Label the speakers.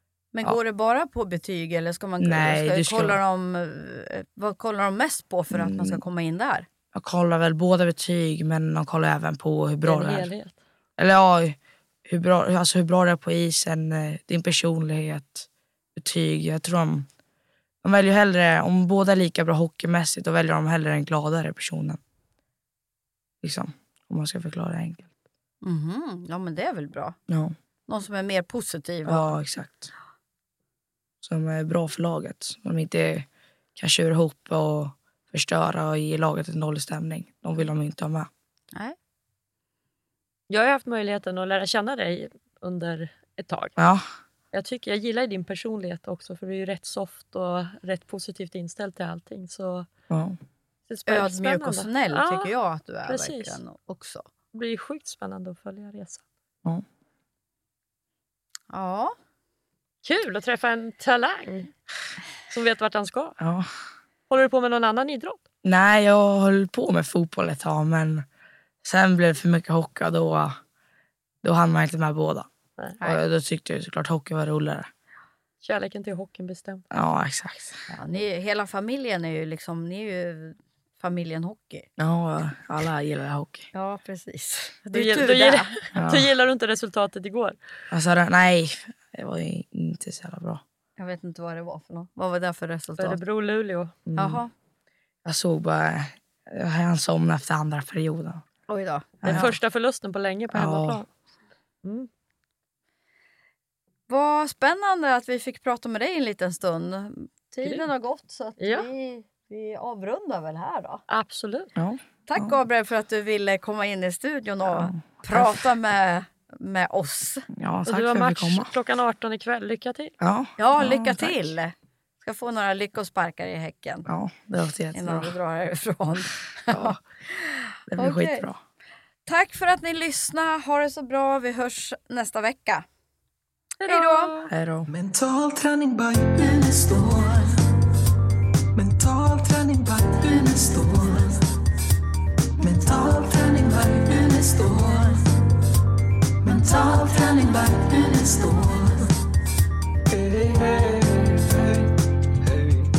Speaker 1: Men
Speaker 2: Ja.
Speaker 1: går det bara på betyg eller ska man
Speaker 2: Nej,
Speaker 1: ska,
Speaker 2: du ska-
Speaker 1: kolla de, eh, vad kollar de mest på för att man
Speaker 3: Mm.
Speaker 1: ska komma in där?
Speaker 2: jag kollar väl båda betyg men de kollar även på hur
Speaker 3: Det
Speaker 2: bra
Speaker 3: är
Speaker 2: du
Speaker 3: en
Speaker 2: är.
Speaker 3: helhet.
Speaker 2: Eller ja, hur bra, alltså hur bra du är på isen, eh, din personlighet, betyg. Jag tror de, de väljer hellre, om båda är lika bra hockeymässigt, då väljer de hellre den gladare personen. Liksom, om man ska förklara det enkelt.
Speaker 1: Mhm, Ja men det är väl bra.
Speaker 2: Ja,
Speaker 1: Någon som är mer positiv.
Speaker 2: ja exakt. Som är bra för laget, som inte kan tjura ihop och förstöra och ge laget en dålig stämning. De vill de inte ha med.
Speaker 1: Nej.
Speaker 3: Jag har ju haft möjligheten att lära känna dig under ett tag.
Speaker 2: Ja,
Speaker 3: Jag tycker jag gillar din personlighet också för du är ju rätt soft och rätt positivt inställd till allting. Så
Speaker 2: ja.
Speaker 3: det är spä-
Speaker 1: Ödmjuk och
Speaker 3: spännande.
Speaker 1: snäll
Speaker 3: ja,
Speaker 1: tycker jag att du är
Speaker 3: precis.
Speaker 1: verkligen också.
Speaker 3: Det blir sjukt spännande att följa resan.
Speaker 1: Ja,
Speaker 3: Kul att träffa en talang som vet vart han ska.
Speaker 2: ja.
Speaker 3: Håller du på med någon annan idrott?
Speaker 2: Nej, jag höll på med fotboll ett tag men sen blev det för mycket hockey och då, då hann man inte med båda.
Speaker 3: Nej.
Speaker 1: Nej.
Speaker 2: Och då tyckte jag såklart hockey var roligare.
Speaker 3: Kärleken till hockeyn bestämt.
Speaker 2: Ja, exakt.
Speaker 1: ja ni, hela familjen är ju liksom, ni är ju familjen hockey.
Speaker 2: Ja, alla gillar hockey.
Speaker 1: Ja precis.
Speaker 3: Du,
Speaker 1: Det är
Speaker 3: gill-
Speaker 1: tur
Speaker 3: du,
Speaker 1: det.
Speaker 3: gill-
Speaker 2: Ja.
Speaker 3: du gillar du inte resultatet igår?
Speaker 2: Alltså, det- nej, det var ju inte så jävla bra.
Speaker 1: Jag vet inte vad det var för något. Vad var det för resultat?
Speaker 3: Örebro-Luleå.
Speaker 2: Mm.
Speaker 1: Jaha,
Speaker 2: Jag såg bara, han somnade efter andra perioden.
Speaker 1: oj då.
Speaker 3: Den
Speaker 2: Ja.
Speaker 3: första förlusten på länge på
Speaker 2: Ja.
Speaker 3: hemmaplan. Mm.
Speaker 1: Vad spännande att vi fick prata med dig en liten stund. Tiden har gått så att
Speaker 3: Ja.
Speaker 1: vi, vi avrundar väl här då.
Speaker 3: Absolut.
Speaker 2: Ja.
Speaker 1: Tack
Speaker 2: Ja.
Speaker 1: Gabriel för att du ville komma in i studion och
Speaker 2: Ja.
Speaker 1: prata med, med oss.
Speaker 2: Ja,
Speaker 3: Och
Speaker 2: tack
Speaker 3: du har
Speaker 2: för att jag fick
Speaker 3: match
Speaker 2: komma.
Speaker 3: klockan 18 ikväll. Lycka till!
Speaker 2: Ja,
Speaker 1: Ja, lycka
Speaker 2: tack.
Speaker 1: till! Ska få några lyckosparkar i häcken
Speaker 2: Ja, det låter jättebra.
Speaker 1: innan du drar härifrån.
Speaker 2: Ja. Det blir
Speaker 1: Okej.
Speaker 2: skitbra.
Speaker 1: Tack för att ni lyssnade. Ha det så bra. Vi hörs nästa vecka. Hej då!
Speaker 2: Hej då.
Speaker 4: Mental träning by Unestål.